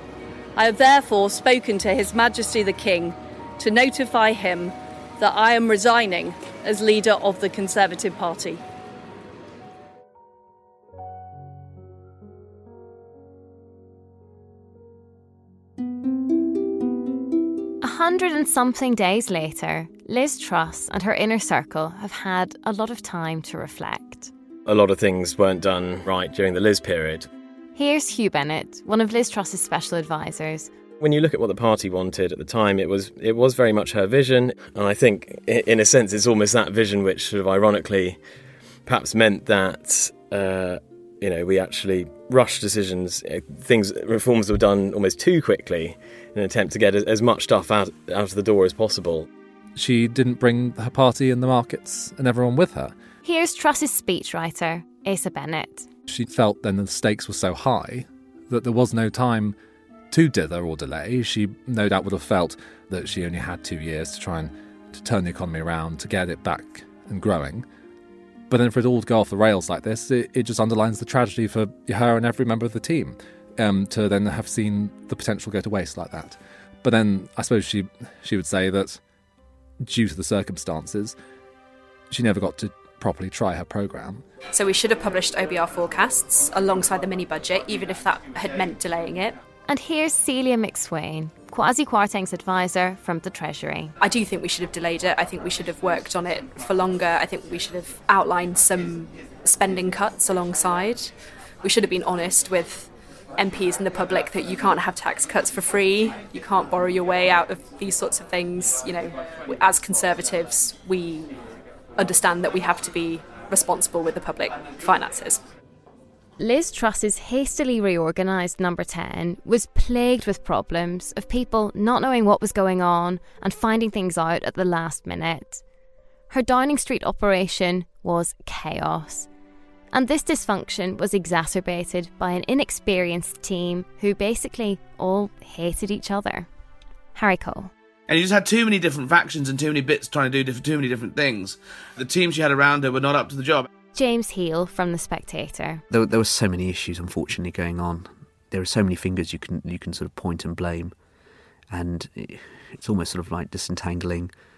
I have therefore spoken to His Majesty the King to notify him that I am resigning as leader of the Conservative Party. Hundred and something days later, Liz Truss and her inner circle have had a lot of time to reflect. A lot of things weren't done right during the Liz period. Here's Hugh Bennett, one of Liz Truss's special advisors. When you look at what the party wanted at the time, it was it was very much her vision, and I think, in a sense, it's almost that vision which sort of ironically, perhaps meant that uh, you know we actually rushed decisions, uh, things reforms were done almost too quickly in an attempt to get as much stuff out out of the door as possible. She didn't bring her party and the markets and everyone with her. Here's Truss's speechwriter, Asa Bennett. She felt then the stakes were so high that there was no time to dither or delay. She no doubt would have felt that she only had two years to try and to turn the economy around, to get it back and growing. But then for it all to go off the rails like this, it, it just underlines the tragedy for her and every member of the team um, to then have seen the potential go to waste like that. But then I suppose she she would say that due to the circumstances, she never got to properly try her programme. So we should have published OBR forecasts alongside the mini budget, even if that had meant delaying it. And here's Celia McSwain, Kwasi Kwarteng's advisor from the Treasury. I do think we should have delayed it. I think we should have worked on it for longer. I think we should have outlined some spending cuts alongside. We should have been honest with MPs and the public that you can't have tax cuts for free. You can't borrow your way out of these sorts of things. You know, as Conservatives, we understand that we have to be responsible with the public finances. Liz Truss's hastily reorganised Number 10 was plagued with problems of people not knowing what was going on and finding things out at the last minute. Her Downing Street operation was chaos. And this dysfunction was exacerbated by an inexperienced team who basically all hated each other. Harry Cole. And you just had too many different factions and too many bits trying to do different, too many different things. The team she had around her were not up to the job. James Heale from The Spectator. There, there were so many issues, unfortunately, going on. There are so many fingers you can you can sort of point and blame, and it's almost sort of like disentangling